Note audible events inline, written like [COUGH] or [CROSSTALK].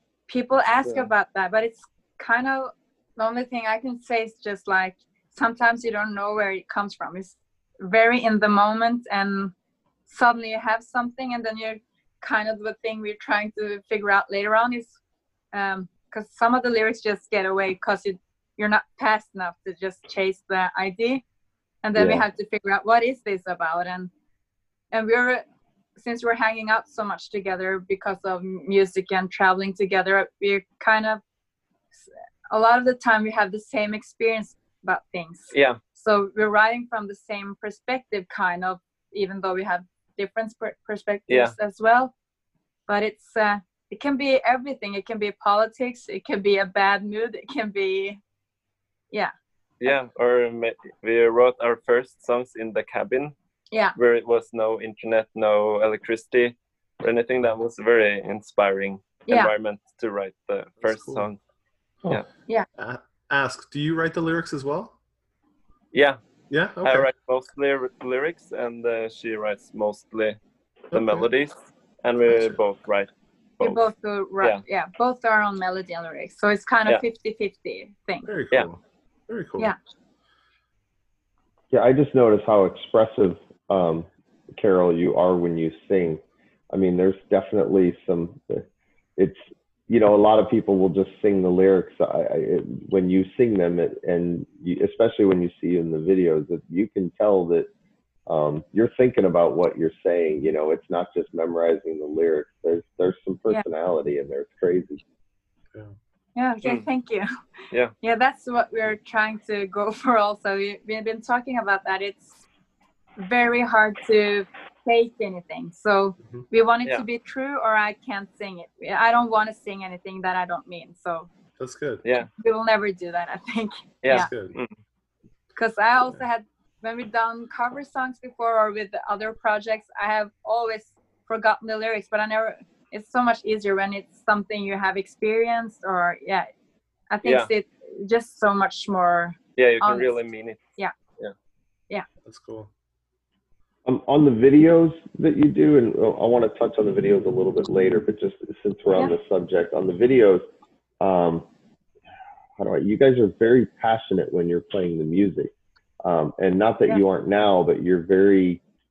People ask Yeah. about that, but it's kind of the only thing I can say is just like sometimes you don't know where it comes from. It's very in the moment, and suddenly you have something, and then you're kind of the thing we're trying to figure out later on is because some of the lyrics just get away because you you're not fast enough to just chase the idea, and then we Yeah. have to figure out what is this about, and and we're since we're hanging out so much together because of music and traveling together, we're kind of a lot of the time we have the same experience about things. Yeah, So we're writing from the same perspective, kind of, even though we have different per- perspectives as well. But it's uh, it can be everything. It can be politics. It can be a bad mood. It can be yeah. Or ma- we wrote our first songs in the cabin yeah, where it was no internet, no electricity, or anything. That was a very inspiring yeah. environment to write the first cool. song. A- ask, do you write the lyrics as well? Yeah, Yeah. I Okay. write mostly r- lyrics, and uh, she writes mostly the Okay. melodies, and we Gotcha. both write We both. both do, yeah. yeah, both are on melody and lyrics. So it's kind of 50-50 thing. Very cool. Yeah. Very cool. Yeah. Yeah, I just noticed how expressive, um, Carol, you are when you sing. I mean, there's definitely some. It's you know, a lot of people will just sing the lyrics. I, I it, when you sing them, it, and you, especially when you see in the videos, that you can tell that um, you're thinking about what you're saying. You know, it's not just memorizing the lyrics. There's there's some Yeah. personality in there. It's crazy. Yeah, okay, Mm. thank you. Yeah. [LAUGHS] Yeah, that's what we're trying to go [LAUGHS] for also. We, we've been talking about that. It's very hard to fake anything. So Mhm. we want it Mm-hmm. Yeah. to be true or I can't sing it. Yeah, I don't want to sing anything that I don't mean. So That's good. Yeah, we will never do that, I think. yeah, That's good. Because I also had, when we've done cover songs before or with the other projects, I have always forgotten the lyrics, but I never, it's so much easier when it's something you have experienced or, yeah. I think Yeah. it's just so much more yeah. You can Honest. really mean it. That's cool. Um, on the videos that you do, and uh, I want to touch on the videos a little bit later, but just since we're on Yeah. the subject, on the videos, um, how do I? You guys are very passionate when you're playing the music, um, and not that Yeah. you aren't now, but you're very,